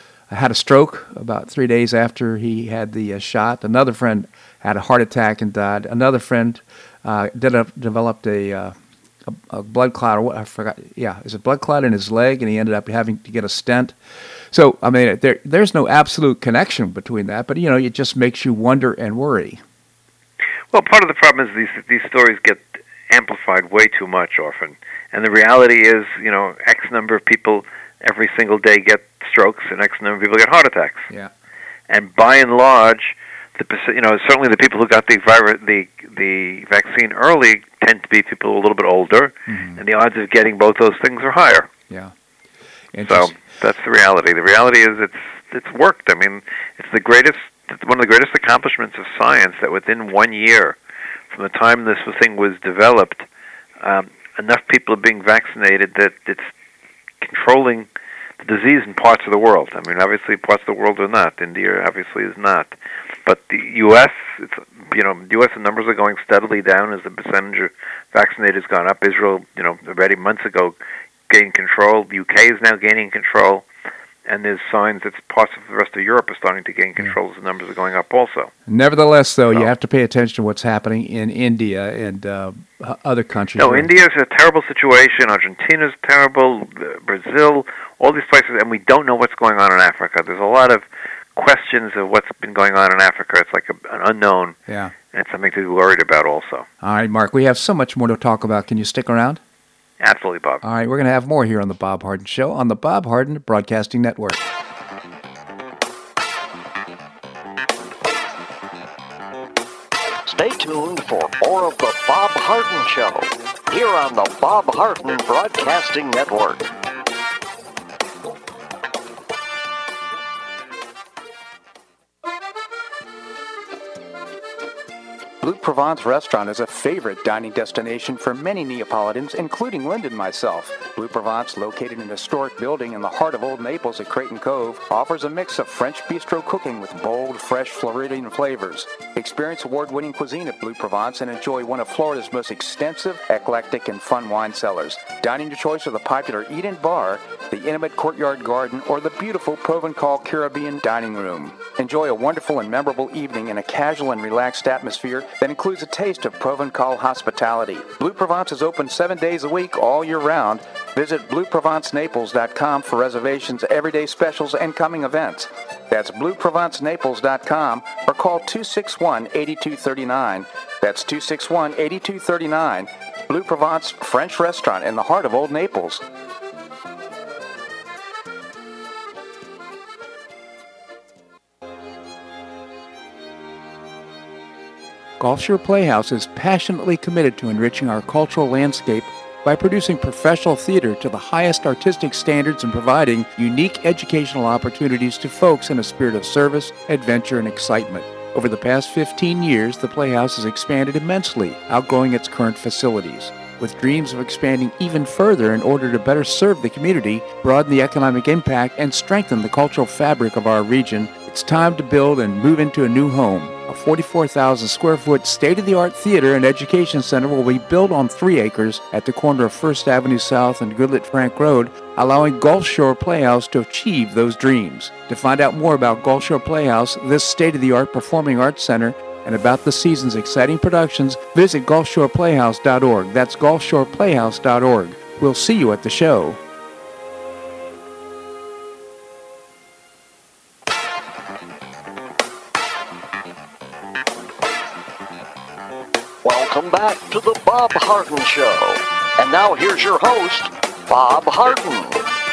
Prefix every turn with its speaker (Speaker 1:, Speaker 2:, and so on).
Speaker 1: had a stroke about three days after he had the uh, shot. Another friend had a heart attack and died. Another friend uh, a, developed a, uh, a, a blood clot or what I forgot. Yeah, it's a blood clot in his leg, and he ended up having to get a stent. So I mean, there there's no absolute connection between that, but you know, it just makes you wonder and worry.
Speaker 2: Well, part of the problem is these these stories get amplified way too much often, and the reality is, you know, X number of people every single day get strokes, and X number of people get heart attacks.
Speaker 1: Yeah.
Speaker 2: And by and large, the you know certainly the people who got the virus the the vaccine early tend to be people a little bit older, mm-hmm. and the odds of getting both those things are higher.
Speaker 1: Yeah.
Speaker 2: So that's the reality. The reality is it's it's worked. I mean, it's the greatest one of the greatest accomplishments of science that within one year from the time this thing was developed, um, enough people are being vaccinated that it's controlling disease in parts of the world. I mean, obviously, parts of the world are not. India obviously is not. But the U.S., it's you know, the U.S. numbers are going steadily down as the percentage of vaccinated has gone up. Israel, you know, already months ago gained control. The UK is now gaining control and there's signs that parts of the rest of Europe are starting to gain control as the numbers are going up also.
Speaker 1: Nevertheless, though, so, you have to pay attention to what's happening in India and uh, other countries.
Speaker 2: No, India is a terrible situation. Argentina is terrible. Brazil, all these places, and we don't know what's going on in Africa. There's a lot of questions of what's been going on in Africa. It's like a, an unknown.
Speaker 1: Yeah.
Speaker 2: And it's something to be worried about also.
Speaker 1: All right, Mark, we have so much more to talk about. Can you stick around?
Speaker 2: Absolutely, Bob.
Speaker 1: All right, we're going to have more here on the Bob Harden Show on the Bob Harden Broadcasting Network.
Speaker 3: Stay tuned for more of the Bob Harden Show here on the Bob Harden Broadcasting Network.
Speaker 1: Blue Provence Restaurant is a favorite dining destination for many Neapolitans, including Linda and myself. Blue Provence, located in a historic building in the heart of Old Naples at Crayton Cove, offers a mix of French bistro cooking with bold, fresh Floridian flavors. Experience award-winning cuisine at Blue Provence and enjoy one of Florida's most extensive, eclectic, and fun wine cellars. Dining your choice of the popular Eden Bar, the intimate Courtyard Garden, or the beautiful Provencal Caribbean Dining Room. Enjoy a wonderful and memorable evening in a casual and relaxed atmosphere that includes a taste of Provencal hospitality. Blue Provence is open seven days a week all year round. Visit BlueProvenceNaples.com for reservations, everyday specials, and coming events. That's BlueProvenceNaples.com or call 261 8239. That's 261 8239. Blue Provence French Restaurant in the heart of Old Naples. Gulfshore Playhouse is passionately committed to enriching our cultural landscape by producing professional theater to the highest artistic standards and providing unique educational opportunities to folks in a spirit of service, adventure, and excitement. Over the past 15 years, the Playhouse has expanded immensely, outgrowing its current facilities. With dreams of expanding even further in order to better serve the community, broaden the economic impact, and strengthen the cultural fabric of our region, It's time to build and move into a new home. A 44,000 square foot state of the art theater and education center will be built on three acres at the corner of First Avenue South and Goodlette Frank Road, allowing Gulf Shore Playhouse to achieve those dreams. To find out more about Gulf Shore Playhouse, this state of the art performing arts center, and about the season's exciting productions, visit GulfShorePlayhouse.org. That's GulfShorePlayhouse.org. We'll see you at the show.
Speaker 3: Back to the Bob Harden Show. And now here's your host, Bob Harden.